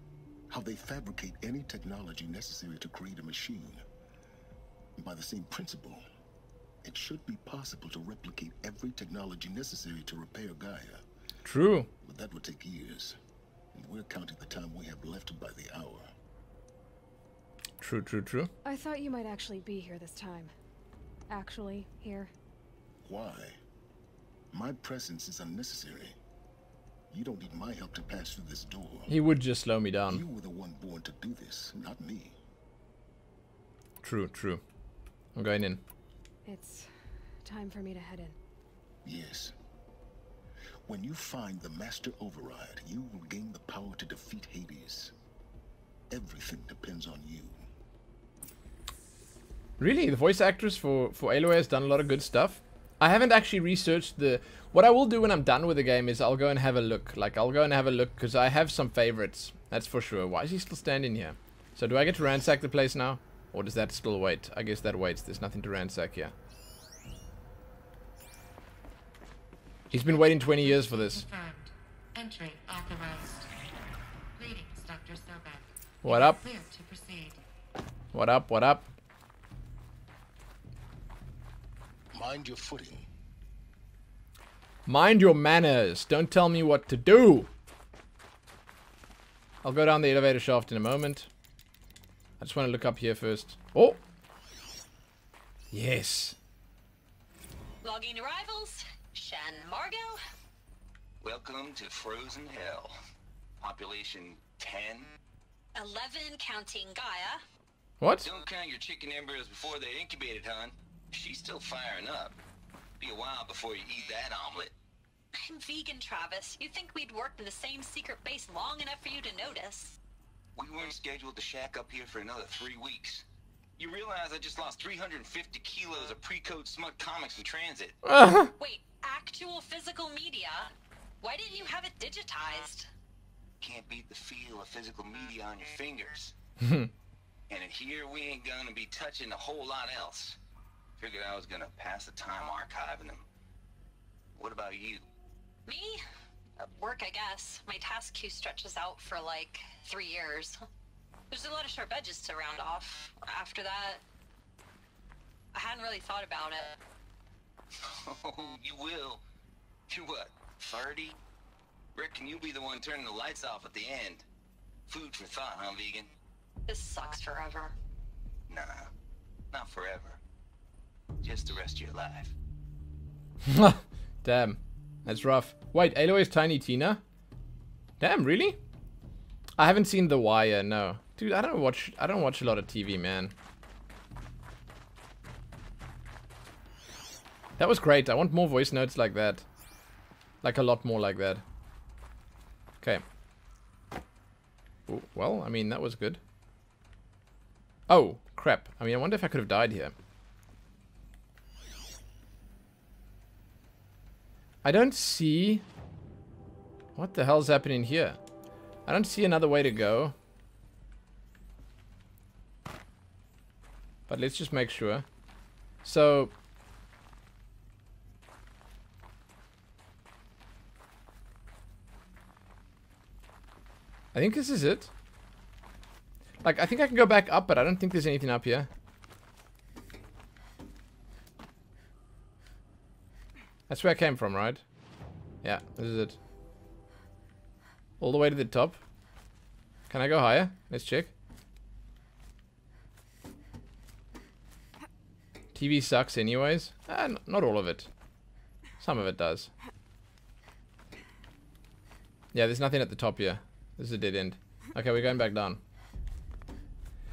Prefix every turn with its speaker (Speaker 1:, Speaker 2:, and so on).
Speaker 1: How they fabricate any technology necessary to create a machine. By the same principle, it should be possible to replicate every technology necessary to repair Gaia.
Speaker 2: True.
Speaker 1: But that would take years. And we're counting the time we have left by the hour.
Speaker 2: True, true, true.
Speaker 3: I thought you might actually be here this time. Actually, here.
Speaker 1: Why? My presence is unnecessary. You don't need my help to pass through this door.
Speaker 2: He would just slow me down.
Speaker 1: You were the one born to do this, not me.
Speaker 2: True, true. I'm going in.
Speaker 3: It's time for me to head in.
Speaker 1: Yes. When you find the Master Override, you will gain the power to defeat Hades. Everything depends on you.
Speaker 2: Really, the voice actress for for Aloy has done a lot of good stuff. I haven't actually researched the. What I will do when I'm done with the game is I'll go and have a look. Like I'll go and have a look because I have some favorites. That's for sure. Why is he still standing here? So do I get to ransack the place now, or does that still wait? I guess that waits. There's nothing to ransack here. He's been waiting 20 years for this.
Speaker 4: Entry authorized. Greetings, Dr. Sobeck.
Speaker 2: What up?
Speaker 4: Clear to proceed.
Speaker 2: What up? What up?
Speaker 1: Mind your footing.
Speaker 2: Mind your manners. Don't tell me what to do. I'll go down the elevator shaft in a moment. I just want to look up here first. Oh! Yes.
Speaker 5: Logging arrivals. Shan Margo.
Speaker 6: Welcome to Frozen Hell. Population 10.
Speaker 5: 11 counting Gaia.
Speaker 2: What?
Speaker 6: Don't count your chicken embryos before they're incubated, hon. She's still firing up. Be a while before you eat that omelet.
Speaker 5: I'm vegan, Travis. You'd think we'd worked in the same secret base long enough for you to notice.
Speaker 6: We weren't scheduled to shack up here for another three weeks. You realize I just lost 350 kilos of pre-code smut comics in transit. Uh-huh.
Speaker 5: Wait, actual physical media? Why didn't you have it digitized?
Speaker 6: Can't beat the feel of physical media on your fingers. and in here, we ain't gonna be touching a whole lot else. Figured I was gonna pass the time archiving them. What about you?
Speaker 5: Me? Work, I guess. My task queue stretches out for like three years. There's a lot of sharp edges to round off. After that, I hadn't really thought about it.
Speaker 6: Oh, you will. You're what, 30? Reckon you'll be the one turning the lights off at the end. Food for thought, huh, vegan?
Speaker 5: This sucks forever.
Speaker 6: Nah, not forever. Just the rest of your life.
Speaker 2: Damn. That's rough. Wait, Aloy is Tiny Tina? Damn, really? I haven't seen The Wire, no. Dude, I don't watch I don't watch a lot of TV, man. That was great. I want more voice notes like that. Like a lot more like that. Okay. Ooh, well, I mean, that was good. Oh, crap. I mean, I wonder if I could have died here. I don't see... What the hell's happening here? I don't see another way to go. But let's just make sure. So... I think this is it. Like, I think I can go back up, but I don't think there's anything up here. That's where I came from, right? Yeah, this is it. All the way to the top. Can I go higher? Let's check. TV sucks anyways. Ah, not all of it. Some of it does. Yeah, there's nothing at the top here. This is a dead end. Okay, we're going back down.